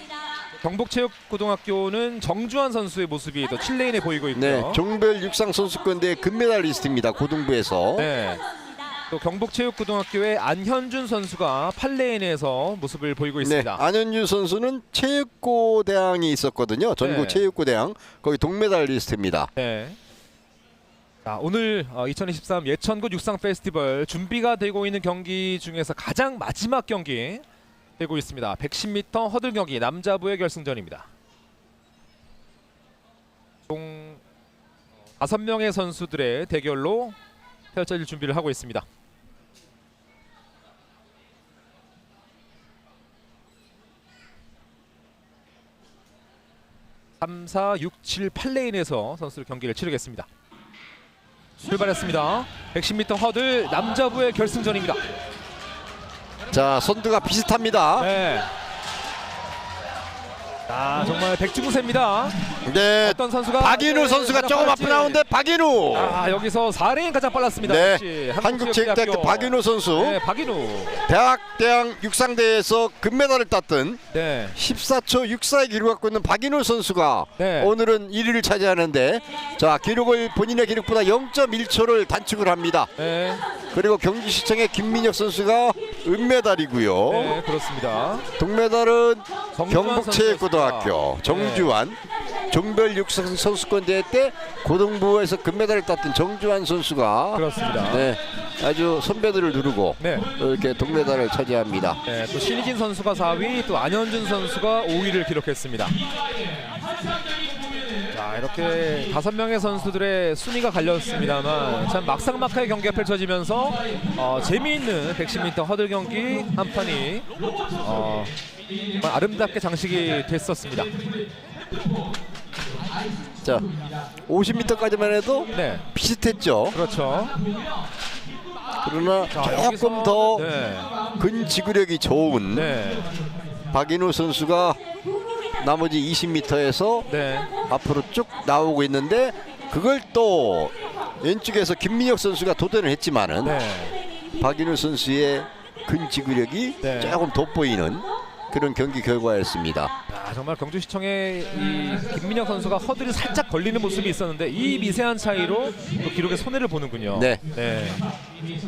경북체육고등학교는 정주환 선수의 모습이 또 7레인에 보이고 있고요. 네, 종별 육상 선수권대 금메달리스트입니다. 고등부에서. 네. 또 경북체육고등학교의 안현준 선수가 8레인에서 모습을 보이고 네, 있습니다. 안현주 선수는 체육고 대항이 있었거든요. 전국 네. 체육고 대항 거기 동메달리스트입니다. 네. 자, 오늘 어, 2023 예천군 육상 페스티벌 준비가 되고 있는 경기 중에서 가장 마지막 경기 되고 있습니다. 110m 허들 경기 남자부의 결승전입니다. 총 5명의 선수들의 대결로 펼쳐질 준비를 하고 있습니다. 삼, 사, 육, 칠, 8레인에서 선수들 경기를 치르겠습니다. 출발했습니다. 110m 허들 남자부의 결승전입니다. 자, 선두가 비슷합니다. 네. 자, 정말 백중세입니다. 네, 어떤 선수가 박인우 네, 선수가 조금. 앞에 나오는데 박인우. 아, 여기서 4레인 가장 빨랐습니다. 네, 한국체육대학교 박인우 선수 네, 박인우. 대학 대항 육상대회에서 금메달을 땄던 네. 14초 64의 기록을 갖고 있는 박인우 선수가 네. 오늘은 1위를 차지하는데 자 기록을 본인의 기록보다 0.1초를 단축을 합니다. 네. 그리고 경기 시청의 김민혁 선수가 은메달이고요. 네, 그렇습니다. 동메달은 경북체육고등학교 정주환 종별 육상 선수권 대회 때 고등부에서 금메달을 땄던 정주환 선수가 그렇습니다. 네, 아주 선배들을 누르고 네. 이렇게 동메달을 차지합니다. 네, 또 신희진 선수가 4위, 또 안현준 선수가 5위를 기록했습니다. 자, 이렇게 다섯 명의 선수들의 순위가 갈렸습니다만 참 막상막하의 경기가 펼쳐지면서 어, 재미있는 110m 허들 경기 한 판이 어, 아름답게 장식이 됐었습니다. 자, 50m까지만 해도 네, 비슷했죠. 그렇죠. 그러나 자, 조금 여기서- 더 네, 근지구력이 좋은 네, 박인우 선수가 나머지 20m에서 네, 앞으로 쭉 나오고 있는데 그걸 또 왼쪽에서 김민혁 선수가 도전을 했지만은 네. 박인우 선수의 근지구력이 네. 조금 돋보이는 그런 경기 결과였습니다. 아, 정말 경주시청의 이 김민혁 선수가 허들이 살짝 걸리는 모습이 있었는데 이 미세한 차이로 또 기록에 손해를 보는군요. 네.